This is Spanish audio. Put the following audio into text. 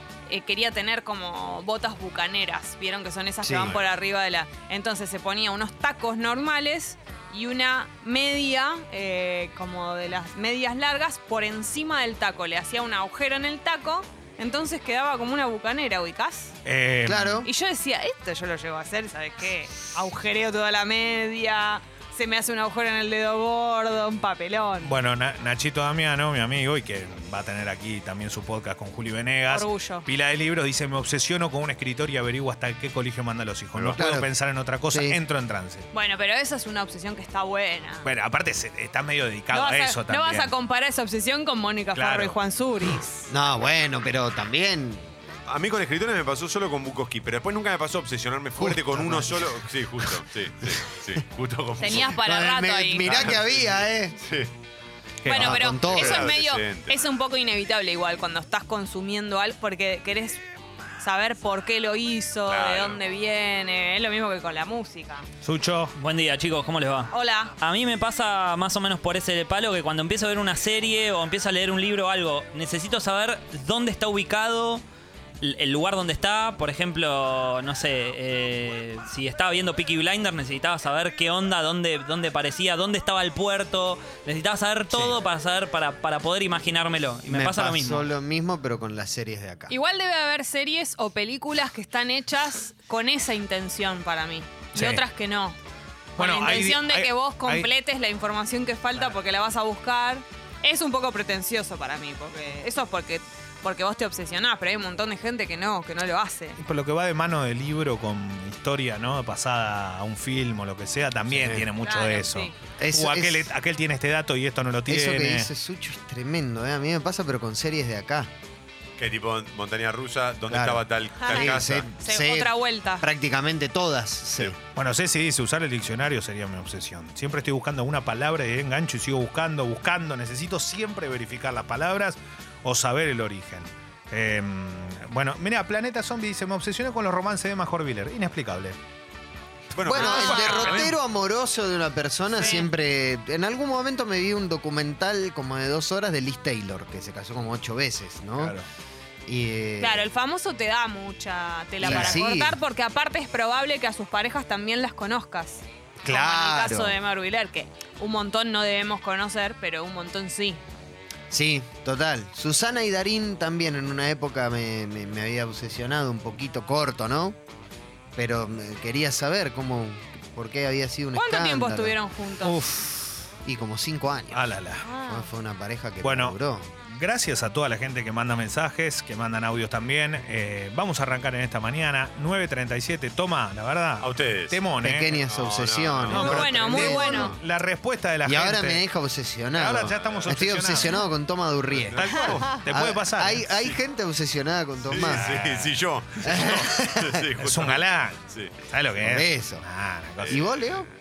eh, quería tener como botas bucaneras. Vieron que son esas Sí. que van por arriba de la. Entonces se ponía unos tacos normales y una media, eh, como de las medias largas, por encima del taco. Le hacía un agujero en el taco. Entonces quedaba como una bucanera, ubicás. Eh, Claro. Y yo decía, esto yo lo llevo a hacer, ¿sabes qué? Agujereo toda la media, se me hace un agujero en el dedo gordo, un papelón. Bueno, Na- Nachito Damiano, mi amigo, y que va a tener aquí también su podcast con Julio Venegas. Orgullo. Pila de libros, dice, me obsesiono con un escritor y averiguo hasta qué colegio manda a los hijos. No Claro. puedo pensar en otra cosa, Sí. entro en trance. Bueno, pero esa es una obsesión que está buena. Bueno, aparte se- está medio dedicado no, a vas a, eso no también. vas a comparar esa obsesión con Mónica Claro. Farro y Juan Suris. No, bueno, pero también. A mí con escritores me pasó solo con Bukowski, pero después nunca me pasó obsesionarme fuerte Justo, con uno man. solo. Sí, justo. Sí, sí, sí. Justo con Tenías para Bueno, rato me- ahí. Mirá que había, ¿eh? Bukowski. Sí. Bueno, Ah, con todo. pero eso Era es medio. adolescente. Es un poco inevitable igual cuando estás consumiendo algo porque querés saber por qué lo hizo, de Claro. dónde viene. Es lo mismo que con la música. Sucho, Buen día, chicos, ¿cómo les va? Hola. A mí me pasa más o menos por ese palo que cuando empiezo a ver una serie o empiezo a leer un libro o algo, necesito saber dónde está ubicado l- el lugar donde está. Por ejemplo, no sé, eh, si estaba viendo Peaky Blinder, necesitaba saber qué onda, dónde, dónde parecía, dónde estaba el puerto. Necesitaba saber todo para saber, para, para poder imaginármelo. Y me, pasa lo pasó mismo. lo mismo, pero con las series de acá. Igual debe haber series o películas que están hechas con esa intención para mí. Sí. Y otras que no. Con Bueno, la hay- intención de hay- que vos hay- completes la información que falta porque la vas a buscar. Es un poco pretencioso para mí, porque eso es porque, porque vos te obsesionás, pero hay un montón de gente que no, que no lo hace. por lo que va de mano de libro con historia, ¿no? Pasada a un film o lo que sea, también Sí. tiene mucho Claro, de eso. sí. Eso o aquel, es- aquel tiene este dato y esto no lo tiene. Eso que dice Sucho es tremendo, ¿eh? A mí me pasa, pero con series de acá. Que tipo montaña rusa, ¿dónde Claro. estaba tal, tal Ah. casa? Sí, Se- Sí. Otra vuelta. Prácticamente todas. sí. Sí. Bueno, Ceci dice, usar el diccionario sería mi obsesión. Siempre estoy buscando una palabra y engancho y sigo buscando, buscando. Necesito siempre verificar las palabras o saber el origen. Eh, bueno, mira, Planeta Zombie dice, me obsesioné con los romances de Emma Horviller. Inexplicable. Bueno, pero- el derrotero amoroso de una persona Sí. siempre. En algún momento me vi un documental como de dos horas de Liz Taylor, que se casó como ocho veces, ¿no? Claro. Y, eh, Claro, el famoso te da mucha tela Y para sí. cortar porque aparte es probable que a sus parejas también las conozcas. Como en el Claro. caso de Marviller, que un montón no debemos conocer, pero un montón sí. Sí, total. Susana y Darín también en una época me, me- me había obsesionado un poquito corto, ¿no? Pero me- quería saber cómo. ¿Por qué había sido un ¿Cuánto tiempo escándalo. estuvieron juntos? Y como cinco años. Ah, la, la. Ah. Fue una pareja que Bueno. duró. Gracias a toda la gente que manda mensajes, que mandan audios también. Eh, vamos a arrancar en esta mañana. 9.37, toma, la verdad. A ustedes. Temón, ¿eh? Pequeñas No, no, obsesiones. no, Muy pero bueno, muy tremendo. bueno. La respuesta de la Y gente. ahora me deja obsesionado. Ahora ya estamos Estoy obsesionados. obsesionado con Toma Durriel. Tal cual, te Ah, puede pasar. ¿eh? Hay, hay gente obsesionada con Sí, Tomás. sí, sí, yo. Sí, Es justo. un galán. Sí. ¿Sabes lo que Por es? eso. Ah, una cosa. ¿Y vos, Leo?